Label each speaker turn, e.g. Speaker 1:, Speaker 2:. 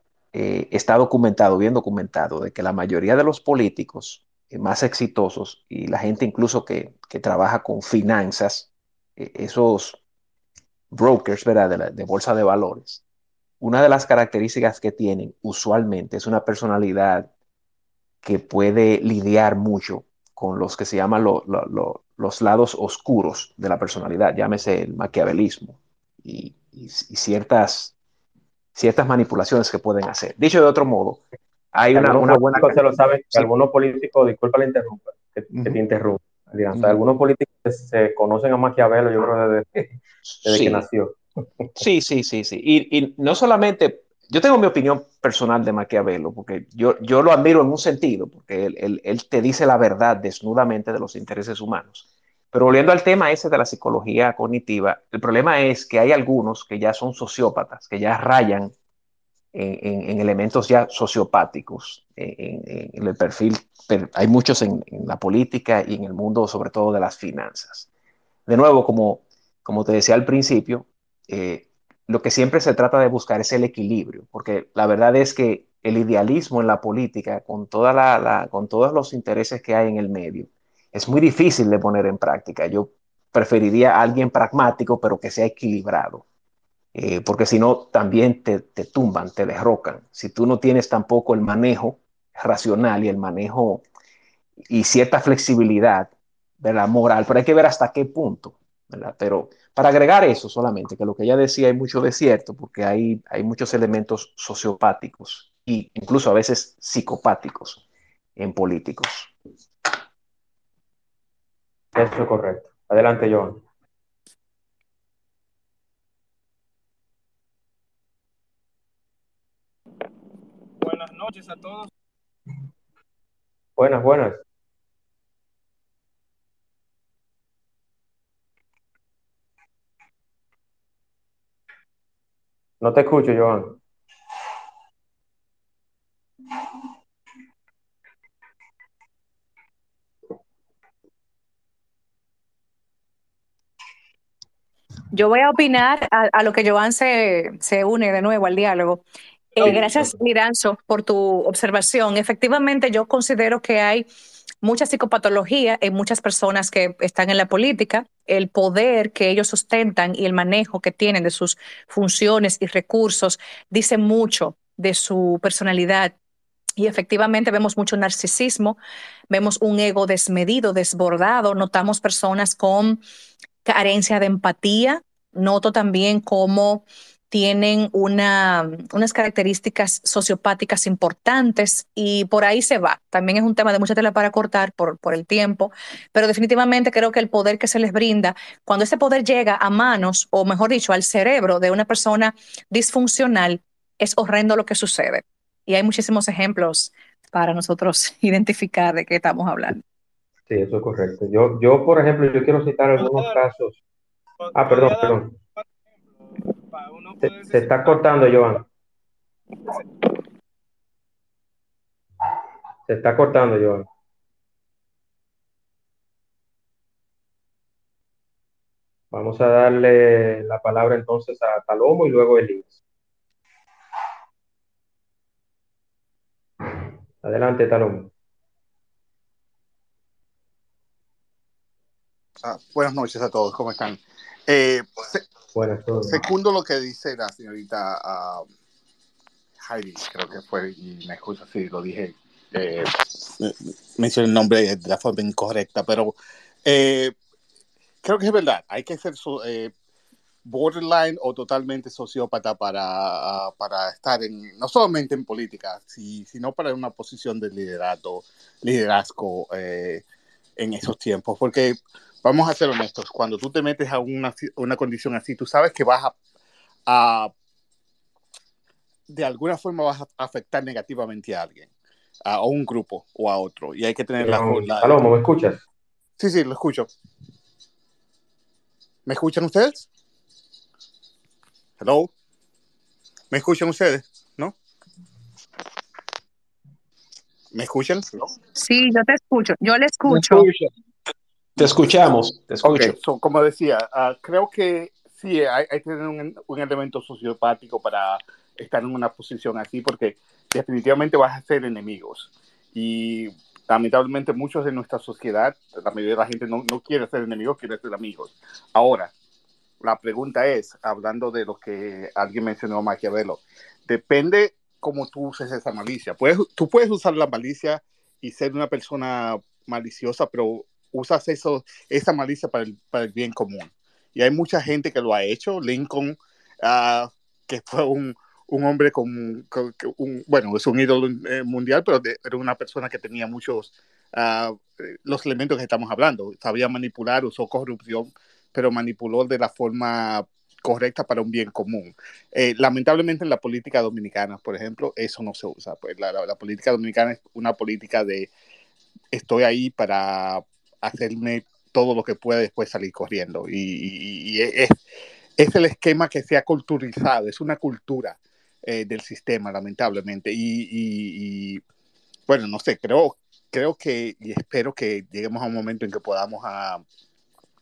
Speaker 1: eh, está documentado, bien documentado, de que la mayoría de los políticos más exitosos y la gente incluso que, que trabaja con finanzas, eh, esos brokers, ¿verdad? De bolsa de valores, una de las características que tienen usualmente es una personalidad que puede lidiar mucho con los que se llaman lo- lo- lo- los lados oscuros de la personalidad, llámese el maquiavelismo y, y- y ciertas, ciertas manipulaciones que pueden hacer. Dicho de otro modo, hay una,
Speaker 2: algunos
Speaker 1: una buena...
Speaker 2: políticos se lo saben, que
Speaker 1: Sí.
Speaker 2: algunos políticos, disculpa la interrumpa, que, que
Speaker 1: Ujú.
Speaker 2: te interrumpa, Alianza.
Speaker 1: Ujú.
Speaker 2: Algunos políticos se conocen a Maquiavelo, yo creo, desde, desde
Speaker 1: Sí.
Speaker 2: que nació.
Speaker 1: Sí, sí, sí, sí. Y, y no solamente, yo tengo mi opinión personal de Maquiavelo, porque yo, yo lo admiro en un sentido, porque él, él- él te dice la verdad desnudamente de los intereses humanos. Pero volviendo al tema ese de la psicología cognitiva, el problema es que hay algunos que ya son sociópatas, que ya rayan en, en- en elementos ya sociopáticos en, en- en el perfil. pero hay muchos en la política y en el mundo, sobre todo de las finanzas. De nuevo, como, como te decía al principio, eh, lo que siempre se trata de buscar es el equilibrio, porque la verdad es que el idealismo en la política, con, toda la, la- con todos los intereses que hay en el medio, es muy difícil de poner en práctica. Yo preferiría a alguien pragmático, pero que sea equilibrado, eh, porque si no, también te, te tumban, te derrocan. Si tú no tienes tampoco el manejo racional y el manejo y cierta flexibilidad, ¿verdad? Moral, pero hay que ver hasta qué punto, ¿verdad? Pero para agregar eso solamente, que lo que ella decía hay mucho de cierto, porque hay, hay muchos elementos sociopáticos e incluso a veces psicopáticos en políticos.
Speaker 2: Eso es correcto. Adelante, Joan.
Speaker 3: Noches a todos.
Speaker 2: Buenas, buenas. No te escucho, Joan.
Speaker 4: Yo voy a opinar a, a lo que Joan se, se une de nuevo al diálogo. Eh, gracias,
Speaker 2: sí.
Speaker 4: Liranzo, por tu observación. Efectivamente, yo considero que hay mucha psicopatología en muchas personas que están en la política. El poder que ellos sustentan y el manejo que tienen de sus funciones y recursos dice mucho de su personalidad. Y efectivamente vemos mucho narcisismo, vemos un ego desmedido, desbordado, notamos personas con carencia de empatía. Noto también cómo tienen una, unas características sociopáticas importantes y por ahí se va. También es un tema de mucha tela para cortar por, por el tiempo, pero definitivamente creo que el poder que se les brinda, cuando ese poder llega a manos, o mejor dicho, al cerebro de una persona disfuncional, es horrendo lo que sucede. Y hay muchísimos ejemplos para nosotros identificar de qué estamos hablando.
Speaker 2: Sí, eso es correcto. Yo, yo, por ejemplo, yo quiero citar algunos casos. Ah, perdón, perdón.
Speaker 3: Para uno
Speaker 2: Se, está cortando, Joan. Se está cortando, Joan. Vamos a darle la palabra entonces a Talomo y luego Elías. Adelante, Talomo.
Speaker 5: Ah, buenas noches a todos, ¿cómo están? Eh, se-
Speaker 2: Todo bien.
Speaker 5: segundo lo que dice la señorita ah, Heidi, creo que fue, y me excuso si lo dije, eh, mencioné el nombre de la forma incorrecta, pero eh, creo que es verdad, hay que ser so- eh, borderline o totalmente sociópata para, ah, para estar en, no solamente en política, si- sino para una posición de liderazgo, liderazgo eh, en esos tiempos, porque vamos a ser honestos, cuando tú te metes a una, una condición así, tú sabes que vas a, a, de alguna forma vas a afectar negativamente a alguien, a, un grupo o a otro. Y hay que tener la,
Speaker 2: la... ¿me escuchas?
Speaker 5: Sí, sí, lo escucho. ¿Me escuchan ustedes? Hello. ¿Me escuchan ustedes? ¿No? ¿Me escuchan?
Speaker 4: Sí, yo te escucho. Yo le escucho.
Speaker 1: Te escuchamos. Te escucho.
Speaker 5: como decía, uh, creo que sí, hay, hay que tener un, un, elemento sociopático para estar en una posición así, porque definitivamente vas a ser enemigos. Y lamentablemente muchos de nuestra sociedad, la mayoría de la gente no, no quiere ser enemigos, quiere ser amigos. Ahora, la pregunta es, hablando de lo que alguien mencionó Maquiavelo, depende cómo tú uses esa malicia. Puedes, tú puedes usar la malicia y ser una persona maliciosa, pero usas eso, esa malicia para el, para el bien común. Y hay mucha gente que lo ha hecho. Lincoln, uh, que fue un, un hombre con, con, un, bueno, es un ídolo eh, mundial, pero era una persona que tenía muchos, uh, los elementos que estamos hablando. Sabía manipular, usó corrupción, pero manipuló de la forma correcta para un bien común. Eh, lamentablemente en la política dominicana, por ejemplo, eso no se usa. Pues la, la, la, política dominicana es una política de estoy ahí para hacerme todo lo que pueda después salir corriendo. Y, y, y es, es, el esquema que se ha culturizado, es una cultura eh, del sistema, lamentablemente. Y, y, bueno, no sé, creo, creo que y espero que lleguemos a un momento en que podamos a